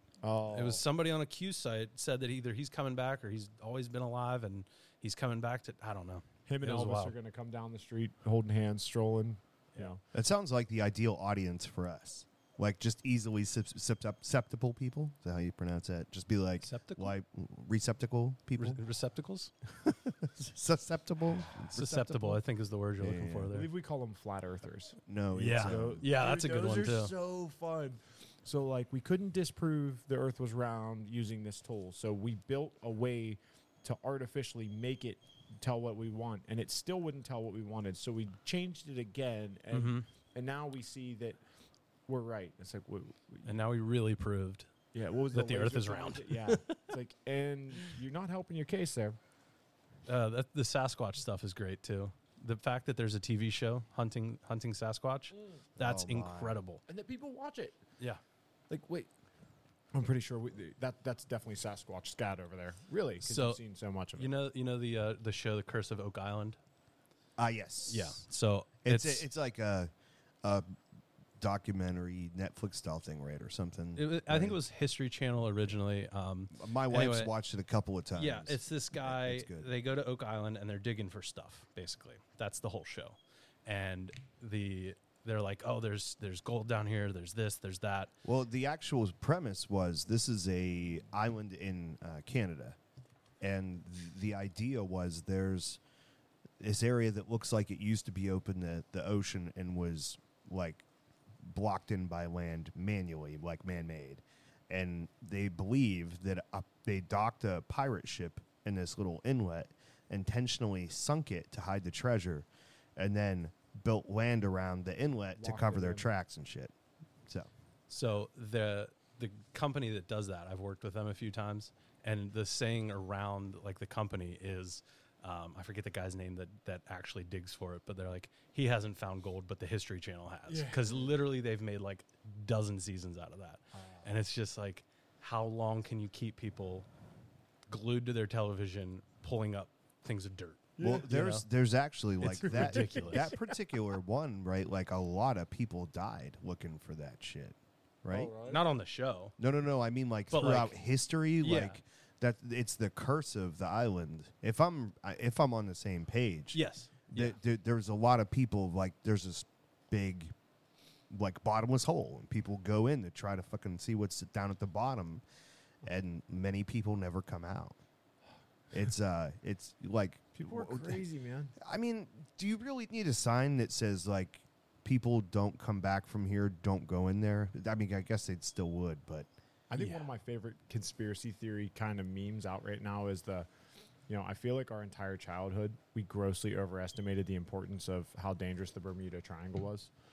oh, It was somebody on a Q site said that either he's coming back or he's always been alive and he's coming back to I don't know. Oh, him and it was Elvis wild. are going to come down the street holding hands, strolling. You know, That sounds like the ideal audience for us. Like just easily sup- sup- susceptible people. Is that how you pronounce that? Just be like Septical? like receptacle people. Re- receptacles, susceptible. susceptible, I think is the word you're looking Yeah. for I there. believe we call them flat earthers. No. it's, Yeah. uh, So- Yeah, Dude, that's a good one those are too. So fun. So like we couldn't disprove the Earth was round using this tool, so we built a way to artificially make it tell what we want, and it still wouldn't tell what we wanted. So we changed it again, and Mm-hmm. and now we see that we're right. It's like, w- w- and now we really proved. yeah, what was That the Earth laser is thing? round. Yeah, it's like, and you're not helping your case there. Uh, that, the Sasquatch stuff is great too. The fact that there's a TV show hunting hunting Sasquatch, that's Oh, my. incredible. and that people watch it. Yeah, Like, wait. I'm pretty sure we, that that's definitely Sasquatch scat over there. Really, because So, I've seen so much of it. you know you know the uh, the show The Curse of Oak Island. Ah, yes. so It's it's, it's, like a, a documentary Netflix style thing, right, or something. it was- I think it was History Channel originally. Um, My wife's anyway. watched it a couple of times. Yeah, it's this guy. it's good. They go to Oak Island and they're digging for stuff. Basically, that's the whole show. And the they're like, oh, there's there's gold down here. There's this. There's that. Well, the actual premise was this is a island in uh, Canada, and th- the idea was there's this area that looks like it used to be open to the ocean and was like blocked in by land manually, like man made, and they believe that a, they docked a pirate ship in this little inlet, intentionally sunk it to hide the treasure, and then built land around the inlet to Locked cover it their in. tracks and shit. So. So the the company that does that, I've worked with them a few times, and the saying around like the company is, um, I forget the guy's name that that actually digs for it, but they're like, he hasn't found gold, but the History Channel has, Yeah. because literally they've made like dozen seasons out of that, Oh. and it's just like, how long can you keep people glued to their television, pulling up things of dirt? Well, there's there's actually like It's that ridiculous. that particular one, right? Like a lot of people died looking for that shit, right? Not on the show. No, no, no. I mean like Oh, But, throughout like- history, Yeah. like that it's the curse of the island. If I'm I- if I'm on the same page, Yes. th- th- there's a lot of people like there's this big like bottomless hole, and people go in to try to fucking see what's down at the bottom, and many people never come out. It's uh, it's like People are w- crazy, man. I mean, do you really need a sign that says like people don't come back from here, don't go in there? I mean, I guess they still would, but I think Yeah. one of my favorite conspiracy theory kind of memes out right now is the You know, I feel like our entire childhood we grossly overestimated the importance of how dangerous the Bermuda Triangle was.